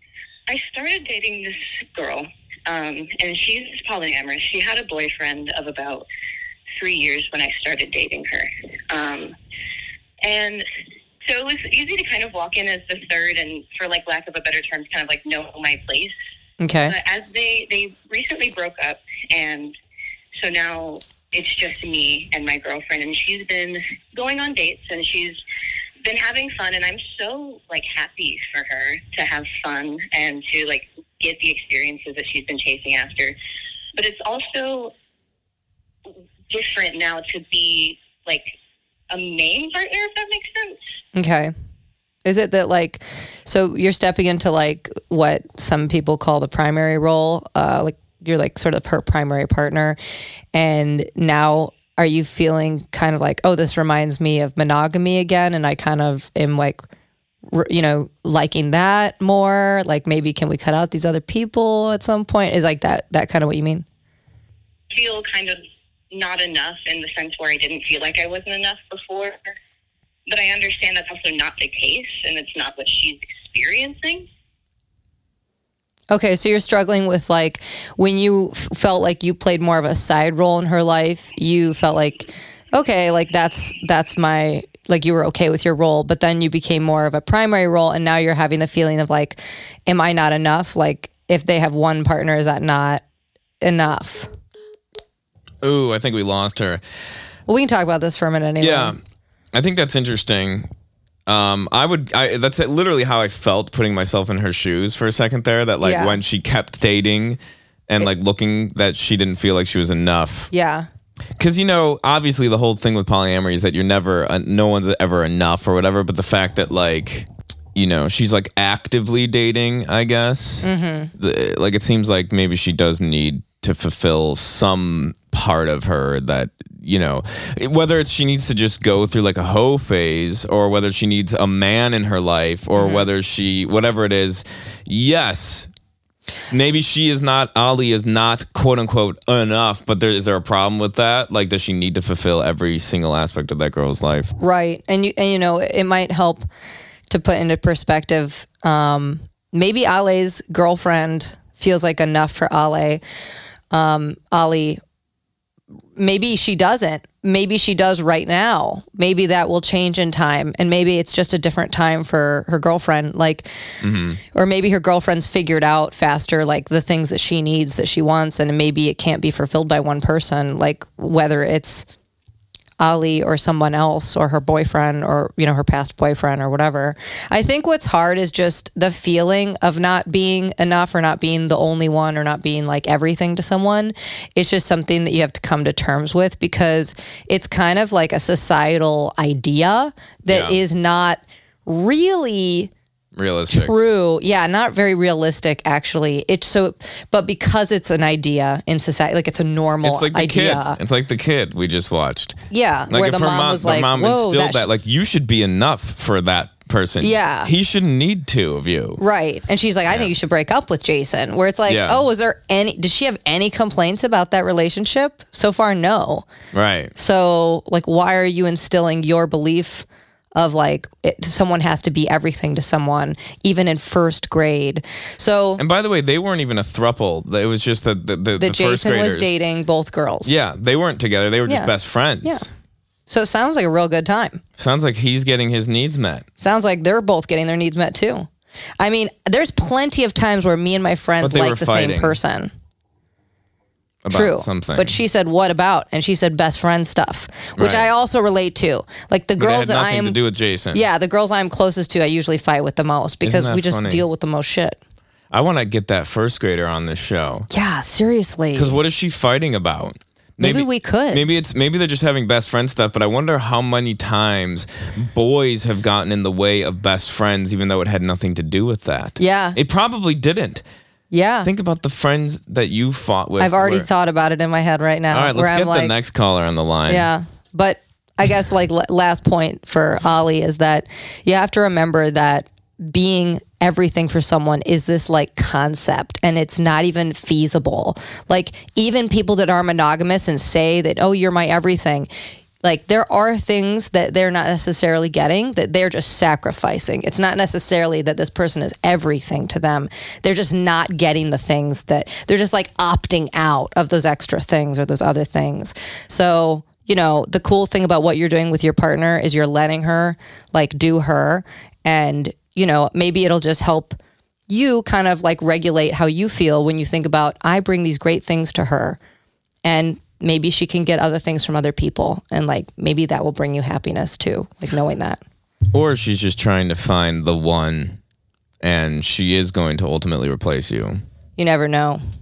I started dating this girl, um, and she's polyamorous. She had a boyfriend of about three years when I started dating her. Um and so it was easy to kind of walk in as the third and for like lack of a better term, kind of like know my place. Okay. But as they they recently broke up, and so now it's just me and my girlfriend, and she's been going on dates, and she's been having fun, and I'm so like happy for her to have fun and to like get the experiences that she's been chasing after. But it's also different now to be like a main partner, if that makes sense. Okay. Is it that like, so you're stepping into like what some people call the primary role? Uh, like you're like sort of her primary partner, and now are you feeling kind of like, oh, this reminds me of monogamy again, and I kind of am like, r- you know, liking that more. Like maybe can we cut out these other people at some point? Is like that that kind of what you mean? feel kind of not enough in the sense where I didn't feel like I wasn't enough before. But I understand that's also not the case, and it's not what she's experiencing. Okay, so you're struggling with like when you f- felt like you played more of a side role in her life, you felt like okay, like that's that's my like you were okay with your role, but then you became more of a primary role and now you're having the feeling of like am I not enough? Like if they have one partner is that not enough? Ooh, I think we lost her. Well, we can talk about this for a minute anyway. Yeah, I think that's interesting. Um, I would. I, that's literally how I felt putting myself in her shoes for a second there. That like Yeah. when she kept dating and like looking that she didn't feel like she was enough. Yeah. Because you know, obviously the whole thing with polyamory is that you're never, uh, no one's ever enough or whatever. But the fact that like, you know, she's like actively dating, I guess. Mm-hmm. The, like it seems like maybe she does need to fulfill some part of her that you know whether it's she needs to just go through like a hoe phase or whether she needs a man in her life or whether she whatever it is yes maybe she is not Ali is not quote unquote enough, but there is there a problem with that? Like does she need to fulfill every single aspect of that girl's life? Right. And you and you know, it might help to put into perspective um maybe Ale's girlfriend feels like enough for Ale. Um Ali maybe she doesn't. Maybe she does right now. Maybe that will change in time and maybe it's just a different time for her girlfriend like or maybe her girlfriend's figured out faster like the things that she needs that she wants and maybe it can't be fulfilled by one person like whether it's Ali or someone else or her boyfriend or you know her past boyfriend or whatever. I think what's hard is just the feeling of not being enough or not being the only one or not being like everything to someone. It's just something that you have to come to terms with because it's kind of like a societal idea that is Yeah. not really realistic. True. Yeah, not very realistic actually. It's so but because it's an idea in society, like it's a normal It's like the idea. kid. It's like the kid we just watched. Yeah, Like where if the her mom, was the like, mom "Whoa, instilled that, that, sh- like you should be enough for that person. Yeah. he shouldn't need two of you. right." And she's like, "I think you should break up with Jason." Where it's like, Yeah. "Oh, was there any? Did she have any complaints about that relationship so far? No. Right. So like, why are you instilling your belief of like it, someone has to be everything to someone, even in first grade? So And by the way, they weren't even a thruple. It was just that the, the, that the first Jason graders. was dating both girls. Yeah, they weren't together. They were just Yeah. best friends. Yeah. So it sounds like a real good time. Sounds like he's getting his needs met. Sounds like they're both getting their needs met too. I mean, there's plenty of times where me and my friends But they were like the fighting same person. About True. Something. But she said, "What about?" And she said, "Best friend stuff," which Right. I also relate to. Like the But it girls had that I nothing am, to do with Jason. yeah, the girls I am closest to, I usually fight with the most because that we just funny? deal with the most shit. I want to get that first grader on this show. Yeah, seriously. Because what is she fighting about? Maybe we could. Maybe it's maybe they're just having best friend stuff, but I wonder how many times boys have gotten in the way of best friends, even though it had nothing to do with that. Yeah. it probably didn't. Yeah, Think about the friends that you fought with. I've already where- thought about it in my head right now. All right, let's where get I'm like, the next caller on the line. Yeah. But I guess like l- last point for Ollie is that you have to remember that being everything for someone is this like concept and it's not even feasible. Like even people that are monogamous and say that oh you're my everything like there are things that they're not necessarily getting that they're just sacrificing. It's not necessarily that this person is everything to them. They're just not getting the things that they're just like opting out of those extra things or those other things. So, you know, the cool thing about what you're doing with your partner is you're letting her like do her and, you know, maybe it'll just help you kind of like regulate how you feel when you think about I bring these great things to her and maybe she can get other things from other people and like maybe that will bring you happiness too like knowing that Or she's just trying to find the one, and she is going to ultimately replace you. you never know